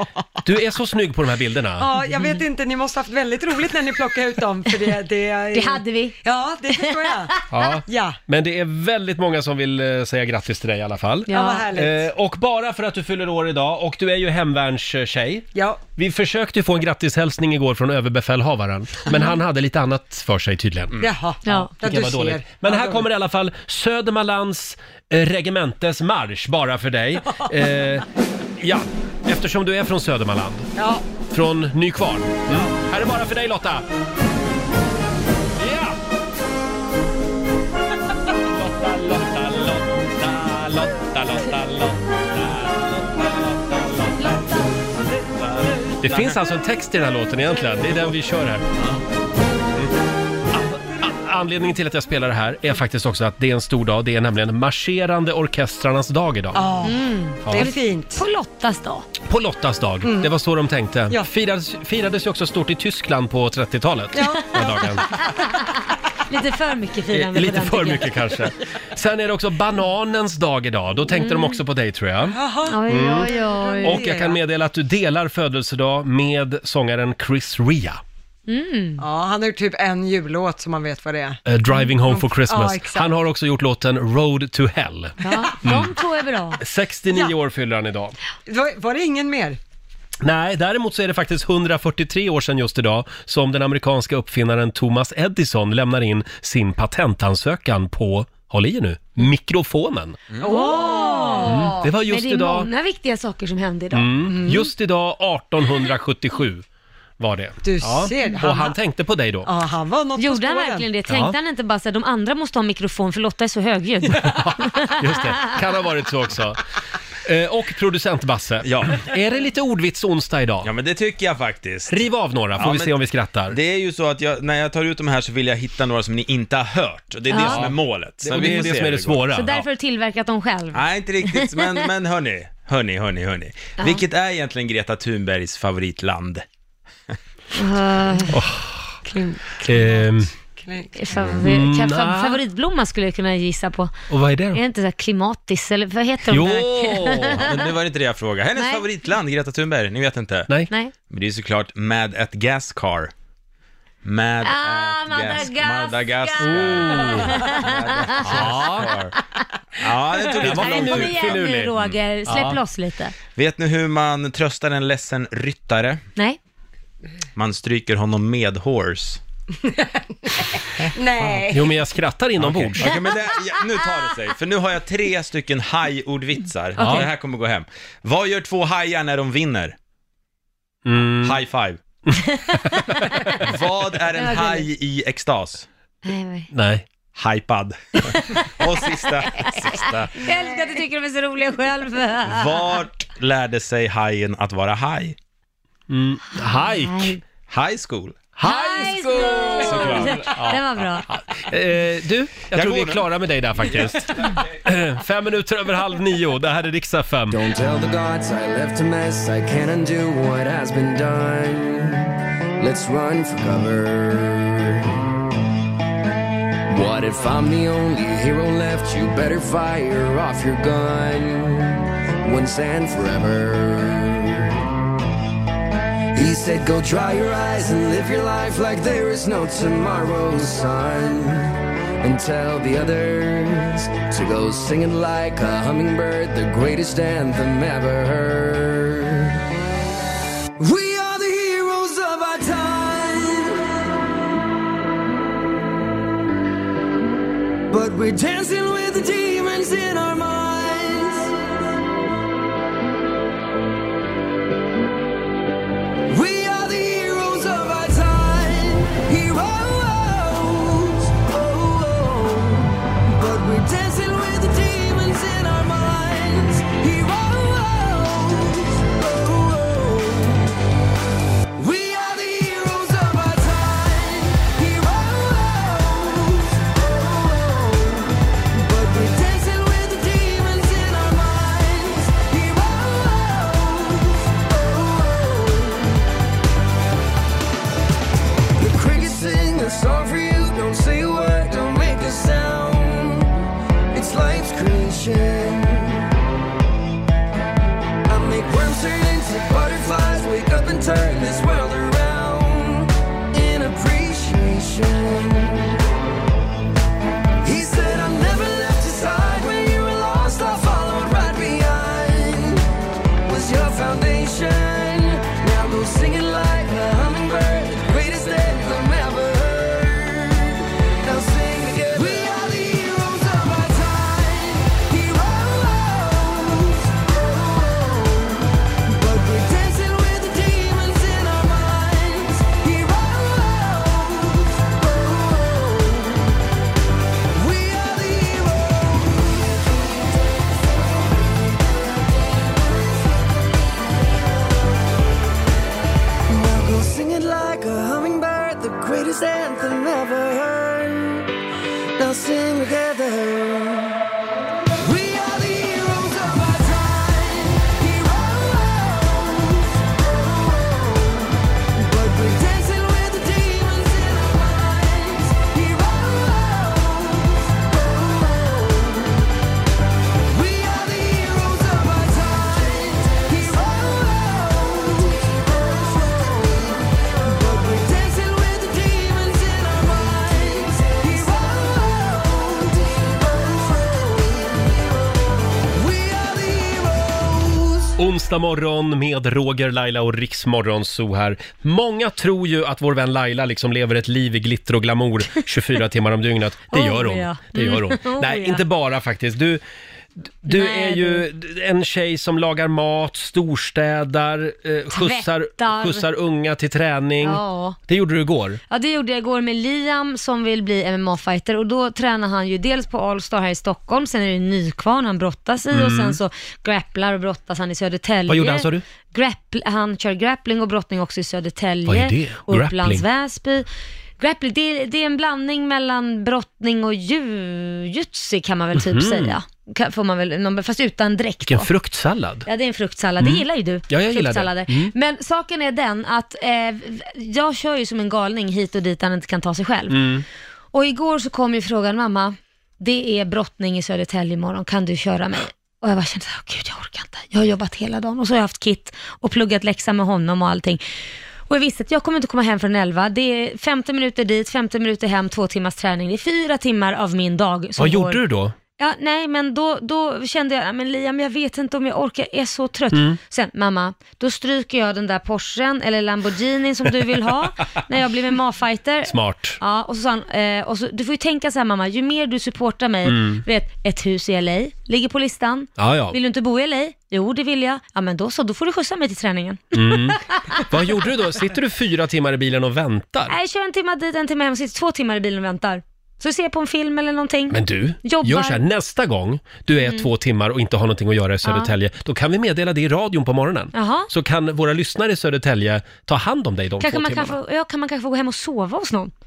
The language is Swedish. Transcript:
Du är så snygg på de här bilderna. Ja, jag vet inte, ni måste haft väldigt roligt när ni plockade ut dem, för det... Det, Det hade vi. Ja, det förstår jag. Ja. Ja. Men det är väldigt många som vill eh, säga grattis till dig i alla fall. Ja, vad härligt. Eh, och bara för att du fyller år idag, och du är ju hemvärnstjej. Ja. Vi försökte ju få en grattishälsning igår från överbefälhavaren, men han hade lite annat för sig tydligen. Jaha, Mm. ja, Det du var dåligt. ser. Men här kommer i alla fall Södermanlands eh, regementes marsch bara för dig. Eh, ja, eftersom du är från Södermanland. Ja. Från Nykvarn. Mm. Här är bara för dig Lotta. Ja! Lotta, Lotta, Lotta, Lotta, Lotta, Lotta. Det finns alltså en text i den här låten egentligen. Det är den vi kör här. Anledningen till att jag spelar det här är faktiskt också att det är en stor dag. Det är nämligen Marscherande orkestrarnas dag idag. Ja, Ja. det är fint. Mm. På Lottas dag. På Lottas dag. Mm. Det var så de tänkte. Ja. Firades, firades ju också stort i Tyskland på 30-talet. Ja. Den här dagen. Lite för mycket Eh, firande på Lite den för tycker jag. mycket kanske. Sen är det också bananens dag idag. Då tänkte Mm. de också på dig tror jag. Oj, Mm. oj, oj. Och jag kan meddela att du delar födelsedag med sångaren Chris Ria. Mm. Ja, han har gjort typ en jullåt som man vet vad det är. Eh, Driving Mm. Home for Christmas. Ja, exakt. Han har också gjort låten Road to Hell. Ja, Mm. de två är bra. 69 år fyller han idag. Var, var det ingen mer? Nej, däremot så är det faktiskt 143 år sedan just idag som den amerikanska uppfinnaren Thomas Edison lämnar in sin patentansökan på, håll i er nu, mikrofonen. Åh! Mm. Det var just Men det är idag. många viktiga saker som hände idag. Mm. Just idag 1877 var det. Du ser, Och han- han tänkte på dig då. Ja, han var något på Gjorde han spåren. verkligen det? Tänkte Ja. han inte bara så här, de andra måste ha mikrofon för Lotta är så högljudd? Just det, kan ha varit så också. Eh, Och producent Basse. Ja. Är det lite ordvits onsdag idag? Ja, men det tycker jag faktiskt. Riv av några, får Ja, vi men- se om vi skrattar. Det är ju så att jag, när jag tar ut de här så vill jag hitta några som ni inte har hört. Och Det är Ja. det som är målet. Och det är vi får det se som är hur det går. svåra. så därför har du tillverkat dem själv? Nej, inte riktigt, men, men hörni, hörni, hörni, hörni. Ja. Vilket är egentligen Greta Thunbergs favoritland? Eh, Ehm, favori- Mm, kan- fa- nej. Favoritblomma skulle jag kunna gissa på. och vad är det Är då? det inte så här klimatis, eller vad heter de Jo, där? men nu var det inte det jag frågade. Hennes Nej. favoritland, Greta Thunberg, ni vet inte? Nej. Nej. Men det är såklart Mad at Gascar. Mad at Ah, Gas- Madagaskar. Madagaskar. Mm. Madagaskar. Ja, det tog lite för Nej, lång Kom tid. igen nu Mm. Roger, släpp Ja. loss lite. Vet ni hur man tröstar en ledsen ryttare? Nej. Man stryker honom med horse. Nej. Jo, men jag skrattar inombords. Okej, men det, ja, nu tar det sig, för nu har jag tre stycken hajordvitsar. Ja. Det här kommer gå hem. Vad gör två hajar när de vinner? Mm. High five. Vad är en Det var haj i extas? Nej, nej. Nej. Hypad. Och sista, sista. Jag älskar att du tycker de är så roliga själv. Vart lärde sig hajen att vara haj? Mm, hike. High school. High school! Såklart. Ja. Det var bra. Eh, du, jag, Jag tror går vi är nu. klara med dig där faktiskt. Eh, Fem minuter över halv nio, det här är Riksa 5. Tell the gods I left a mess. I can't undo what has been done. Let's run for cover. What if I'm the only hero left? You better fire off your gun once and forever. He said, Go dry your eyes and live your life like there is no tomorrow, sun. And tell the others to go singing like a hummingbird, the greatest anthem ever heard. We are the heroes of our time, but we're dancing with the demons in our minds. We are the heroes of our time. Heroes. Oh, oh. But we're dancing with the demons in our minds. Heroes. Oh, oh. We are the heroes of our time. Heroes. Oh, oh. But we're dancing with the demons in our minds. Heroes. oh. oh. The crickets sing a song for you. Don't say a word, don't make a sound. It's life's creation. I make worms turn into butterflies. Wake up and turn this world around in appreciation. He said, I never left your side when you were lost. I followed right behind was your foundation. Now go sing it like a hummingbird, the greatest anthem ever heard. Now sing together. We are the heroes of our time, heroes. Oh, but we're dancing with the demons in our minds, heroes. Oh, we are the Now go sing it like a hummingbird, the greatest anthem ever heard. Now sing together. We are the heroes of our time, heroes. Oh, but we're dancing with the demons in our minds, heroes. Oh, we are the heroes of our time, heroes. Onsdag morgon med Roger, Laila och Riksmorgon Zoo här. Många tror ju att vår vän Laila liksom lever ett liv i glitter och glamour 24 timmar om dygnet. Det Oh, gör hon. ja. Det gör hon. Mm, oh, Nej, ja. inte bara faktiskt. Du, du Nej, är ju en tjej som lagar mat, storstädar, eh, skjutsar, Tvättar. skjutsar unga till träning. Ja. Det gjorde du igår. Ja, det gjorde jag igår med Liam som vill bli MMA-fighter och då tränar han ju dels på Allstar här i Stockholm, sen är det Nykvarn han brottas i och Mm. sen så grapplar och brottas han i Södertälje. Vad gjorde han, sa du? Grappl- han kör grappling och brottning också i Södertälje Vad är det? och Grappling? Upplands Väsby. Grappling, det, är- det är en blandning mellan brottning och jujutsu kan man väl typ Mhm. säga. Kan- Får man väl, man- fast utan dräkt Vilken då. fruktsallad. Ja, det är en fruktsallad. Mm. Det gillar ju du. Ja, jag gillar det. Fruktsallader. Mm. Men saken är den att eh, jag kör ju som en galning hit och dit han inte kan ta sig själv. Mm. Och igår så kom ju frågan, mamma, det är brottning i Södertälje imorgon, kan du köra mig? Och jag bara kände, oh, gud jag orkar inte. Jag har jobbat hela dagen och så har jag haft kit och pluggat läxa med honom och allting. Och jag visste att jag kommer inte komma hem förrän 11. Det är 50 minuter dit, 50 minuter hem, två timmars träning. Det är fyra timmar av min dag. som Vad går- gjorde du då? Ja, nej, men då, då kände jag, "Ja, men Liam, jag vet inte om jag orkar, jag är så trött. Mm. Sen, mamma, då stryker jag den där Porschen eller Lamborghini som du vill ha när jag blir MMA-fighter. Smart. Ja, och så sa han, eh, och så, du får ju tänka så här mamma, ju mer du supportar mig, Mm. du vet, ett hus i LA, ligger på listan. Ja, ja. Vill du inte bo i LA? Jo, det vill jag. Ja, men då så, då får du skjutsa mig till träningen. Mm. Vad gjorde du då? Sitter du fyra timmar i bilen och väntar? Nej, kör en timme dit, en timme hem, sitter två timmar i bilen och väntar. Så se på en film eller någonting. Men du, Jobbar. gör så här, nästa gång du är Mm. två timmar och inte har någonting att göra i Ja. Södertälje, då kan vi meddela det i radion på morgonen. Jaha. Så kan våra lyssnare i Södertälje ta hand om dig de Kanske två man timmarna. kan, få, ja, kan man kanske få gå hem och sova hos någon?